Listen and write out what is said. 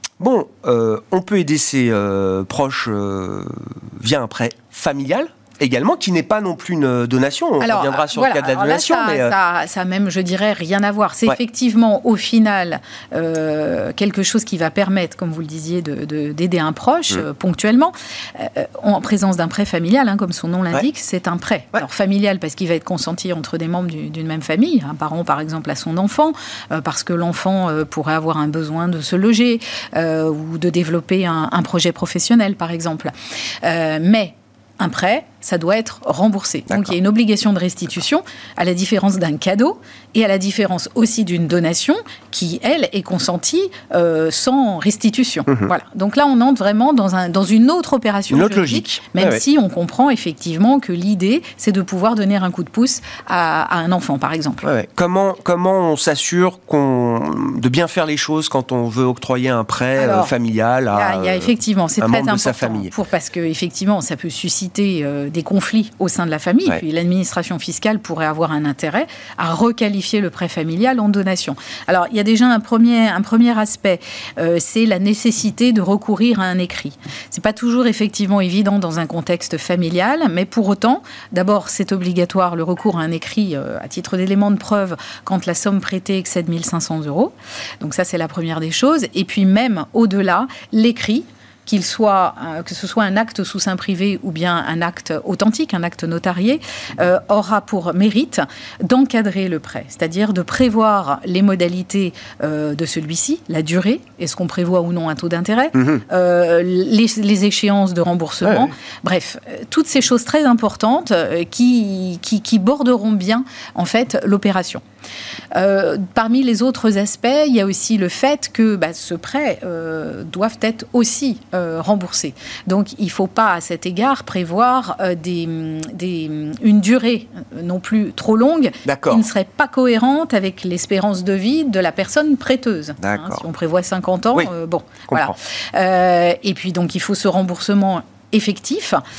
Bon, euh, on peut aider ses euh, proches euh, via un prêt familial également, qui n'est pas non plus une donation. On reviendra sur le cas de la donation. ça, mais ça, ça, même, je dirais, rien à voir. C'est effectivement, au final, euh, quelque chose qui va permettre, comme vous le disiez, d'aider de, un proche mm. euh, ponctuellement. Euh, en présence d'un prêt familial, hein, comme son nom l'indique, c'est un prêt. Alors, familial, parce qu'il va être consenti entre des membres d'une même famille, un parent, par exemple, à son enfant, parce que l'enfant pourrait avoir un besoin de se loger ou de développer un, un, projet professionnel, par exemple. mais un prêt, ça doit être remboursé. Donc il y a une obligation de restitution, à la différence d'un cadeau et à la différence aussi d'une donation qui, elle, est consentie euh, sans restitution. Mhm. Voilà. Donc là, on entre vraiment dans, un, dans une autre opération une autre logique, même si on comprend effectivement que l'idée, c'est de pouvoir donner un coup de pouce à, un enfant, par exemple. Comment, comment on s'assure de bien faire les choses quand on veut octroyer un prêt euh, familial à, il y a, effectivement, c'est très important sa famille. Pour, parce que effectivement, ça peut susciter euh, des conflits au sein de la famille. Puis l'administration fiscale pourrait avoir un intérêt à requalifier le prêt familial en donation. Alors, il y a déjà un premier, un premier aspect, c'est la nécessité de recourir à un écrit. C'est pas toujours effectivement évident dans un contexte familial, mais pour autant, d'abord, c'est obligatoire le recours à un écrit à titre d'élément de preuve quand la somme prêtée excède 1500 euros. Donc ça, c'est la première des choses. Et puis même au-delà, l'écrit qu'il soit, euh, que ce soit un acte sous sein privé ou bien un acte authentique, un acte notarié, euh, aura pour mérite d'encadrer le prêt, c'est-à-dire de prévoir les modalités euh, de celui-ci, la durée, est-ce qu'on prévoit ou non un taux d'intérêt, mhm. les, échéances de remboursement, bref, toutes ces choses très importantes qui, qui, qui borderont bien en fait l'opération. Euh, parmi les autres aspects, il y a aussi le fait que bah, ce prêt euh, doivent être aussi euh, remboursés. Donc il ne faut pas à cet égard prévoir des, une durée non plus trop longue qui ne serait pas cohérente avec l'espérance de vie de la personne prêteuse. Hein, si on prévoit 50 ans, bon, voilà. et puis donc il faut ce remboursement effectif.